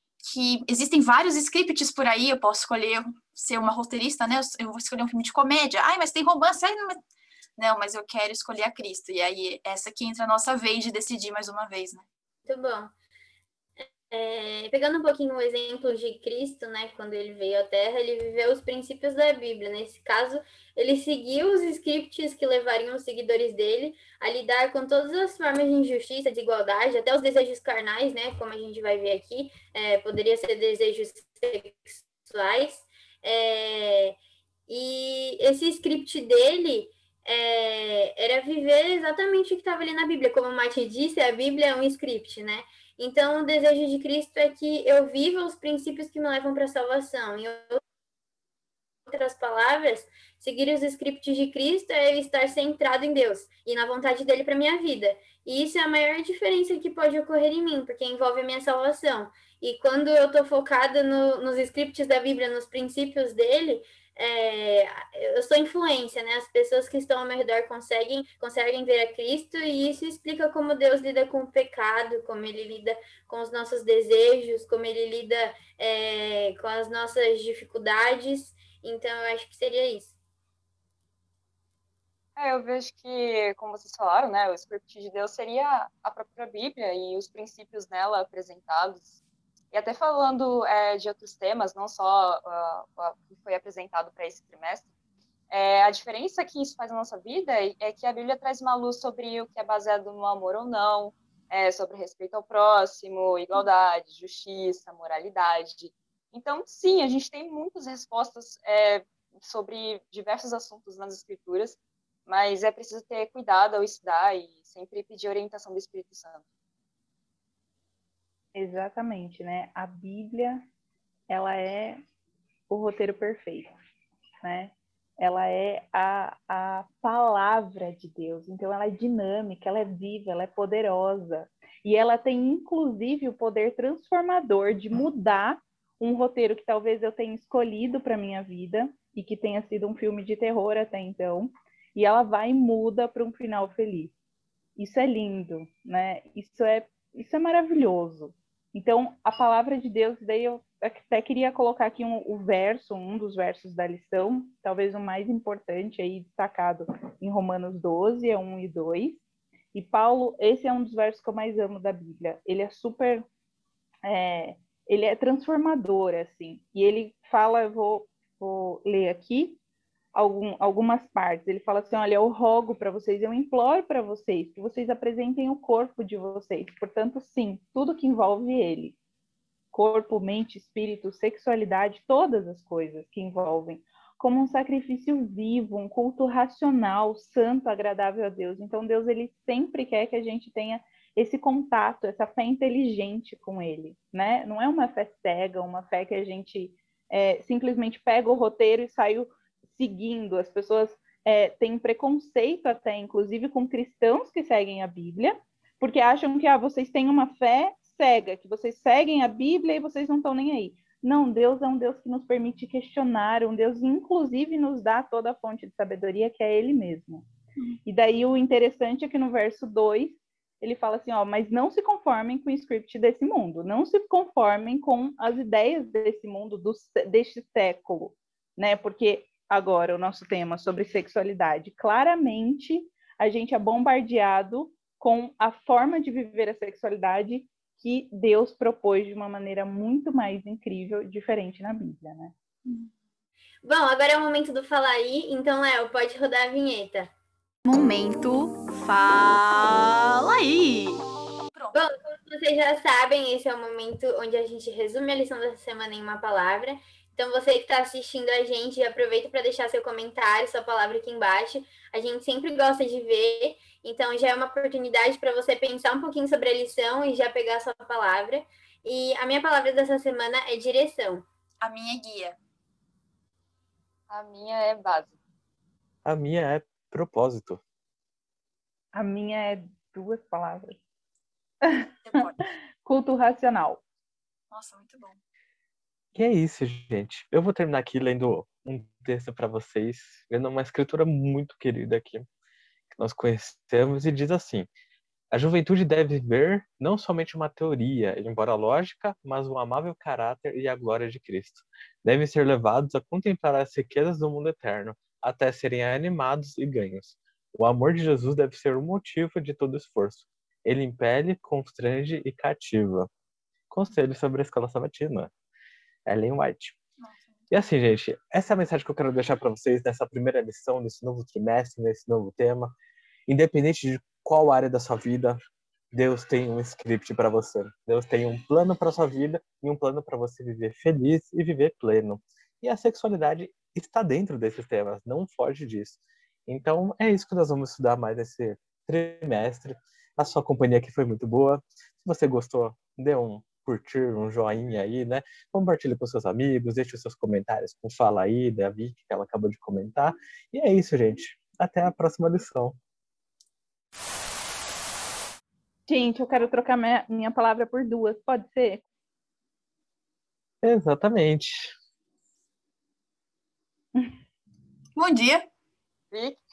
Que existem vários scripts por aí, eu posso escolher ser uma roteirista, né? Eu vou escolher um filme de comédia. Ai, mas tem romance. Ai, mas não, mas eu quero escolher a Cristo. E aí, essa que entra a nossa vez de decidir mais uma vez, né? Muito bom. É, pegando um pouquinho o exemplo de Cristo, né, quando ele veio à Terra, ele viveu os princípios da Bíblia. Nesse caso, ele seguiu os scripts que levariam os seguidores dele a lidar com todas as formas de injustiça, de igualdade, até os desejos carnais, né, como a gente vai ver aqui, é, poderia ser desejos sexuais. É, e esse script dele é, era viver exatamente o que estava ali na Bíblia. Como o Mati disse, a Bíblia é um script, né? Então, o desejo de Cristo é que eu viva os princípios que me levam para a salvação. Em outras palavras, seguir os scripts de Cristo é estar centrado em Deus e na vontade dele para minha vida. E isso é a maior diferença que pode ocorrer em mim, porque envolve a minha salvação. E quando eu estou focada no, nos scripts da Bíblia, nos princípios dele, é, eu sou influência, né? As pessoas que estão ao meu redor conseguem, conseguem ver a Cristo e isso explica como Deus lida com o pecado, como ele lida com os nossos desejos, como ele lida é, com as nossas dificuldades. Então, eu acho que seria isso. É, eu vejo que, como vocês falaram, né, o script de Deus seria a própria Bíblia e os princípios nela apresentados e até falando é, de outros temas, não só uh, o que foi apresentado para esse trimestre, é, a diferença que isso faz na nossa vida é, é que a Bíblia traz uma luz sobre o que é baseado no amor ou não, é, sobre respeito ao próximo, igualdade, justiça, moralidade. Então, sim, a gente tem muitas respostas é, sobre diversos assuntos nas Escrituras, mas é preciso ter cuidado ao estudar e sempre pedir orientação do Espírito Santo. Exatamente, né? A Bíblia, ela é o roteiro perfeito, né? Ela é a, a palavra de Deus, então ela é dinâmica, ela é viva, ela é poderosa. E ela tem, inclusive, o poder transformador de mudar um roteiro que talvez eu tenha escolhido para minha vida e que tenha sido um filme de terror até então, e ela vai e muda para um final feliz. Isso é lindo, né? Isso é isso é maravilhoso. Então, a palavra de Deus, daí eu até queria colocar aqui um, o verso, um dos versos da lição, talvez o mais importante aí destacado em Romanos 12, 1 é e 2. E Paulo, esse é um dos versos que eu mais amo da Bíblia. Ele é super, é, ele é transformador, assim. E ele fala, eu vou, vou ler aqui, algum, algumas partes. Ele fala assim: Olha, eu rogo para vocês, eu imploro para vocês que vocês apresentem o corpo de vocês. Portanto, sim, tudo que envolve ele corpo, mente, espírito, sexualidade, todas as coisas que envolvem como um sacrifício vivo, um culto racional, santo, agradável a Deus. Então Deus ele sempre quer que a gente tenha esse contato, essa fé inteligente com Ele, né? Não é uma fé cega, uma fé que a gente é, simplesmente pega o roteiro e saiu seguindo. As pessoas é, têm preconceito até, inclusive, com cristãos que seguem a Bíblia, porque acham que ah, vocês têm uma fé cega, que vocês seguem a Bíblia e vocês não estão nem aí. Não, Deus é um Deus que nos permite questionar, um Deus inclusive nos dá toda a fonte de sabedoria que é Ele mesmo. Uhum. E daí o interessante é que no verso 2 ele fala assim, ó, mas não se conformem com o script desse mundo, não se conformem com as ideias desse mundo, do, deste século, né? Porque agora o nosso tema sobre sexualidade. Claramente, a gente é bombardeado com a forma de viver a sexualidade que Deus propôs de uma maneira muito mais incrível, diferente na Bíblia, né? Bom, agora é o momento do Fala Aí, então, Léo, pode rodar a vinheta. Momento Fala Aí! Bom, como vocês já sabem, esse é o momento onde a gente resume a lição dessa semana em uma palavra. Então, você que está assistindo a gente, aproveita para deixar seu comentário, sua palavra aqui embaixo. A gente sempre gosta de ver, então já é uma oportunidade para você pensar um pouquinho sobre a lição e já pegar a sua palavra. E a minha palavra dessa semana é direção. A minha é guia. A minha é base. A minha é propósito. A minha é duas palavras. Culto racional. Nossa, muito bom. E é isso, gente. Eu vou terminar aqui lendo um texto para vocês, lendo uma escritura muito querida aqui, que nós conhecemos, e diz assim: A juventude deve ver não somente uma teoria, embora lógica, mas o amável caráter e a glória de Cristo. Devem ser levados a contemplar as riquezas do mundo eterno, até serem animados e ganhos. O amor de Jesus deve ser o motivo de todo esforço. Ele impele, constrange e cativa. Conselho sobre a escola sabatina. Ellen White. E assim, gente, essa é a mensagem que eu quero deixar para vocês nessa primeira lição, nesse novo trimestre, nesse novo tema. Independente de qual área da sua vida, Deus tem um script para você. Deus tem um plano para sua vida e um plano para você viver feliz e viver pleno. E a sexualidade está dentro desses temas, não foge disso. Então, é isso que nós vamos estudar mais esse trimestre. A sua companhia aqui foi muito boa. Se você gostou, dê um curtir, um joinha aí, né? Compartilhe com seus amigos, deixe os seus comentários com Fala aí, da Vicky, que ela acabou de comentar. E é isso, gente. Até a próxima lição. Gente, eu quero trocar minha, minha palavra por duas, pode ser? Exatamente. Bom dia.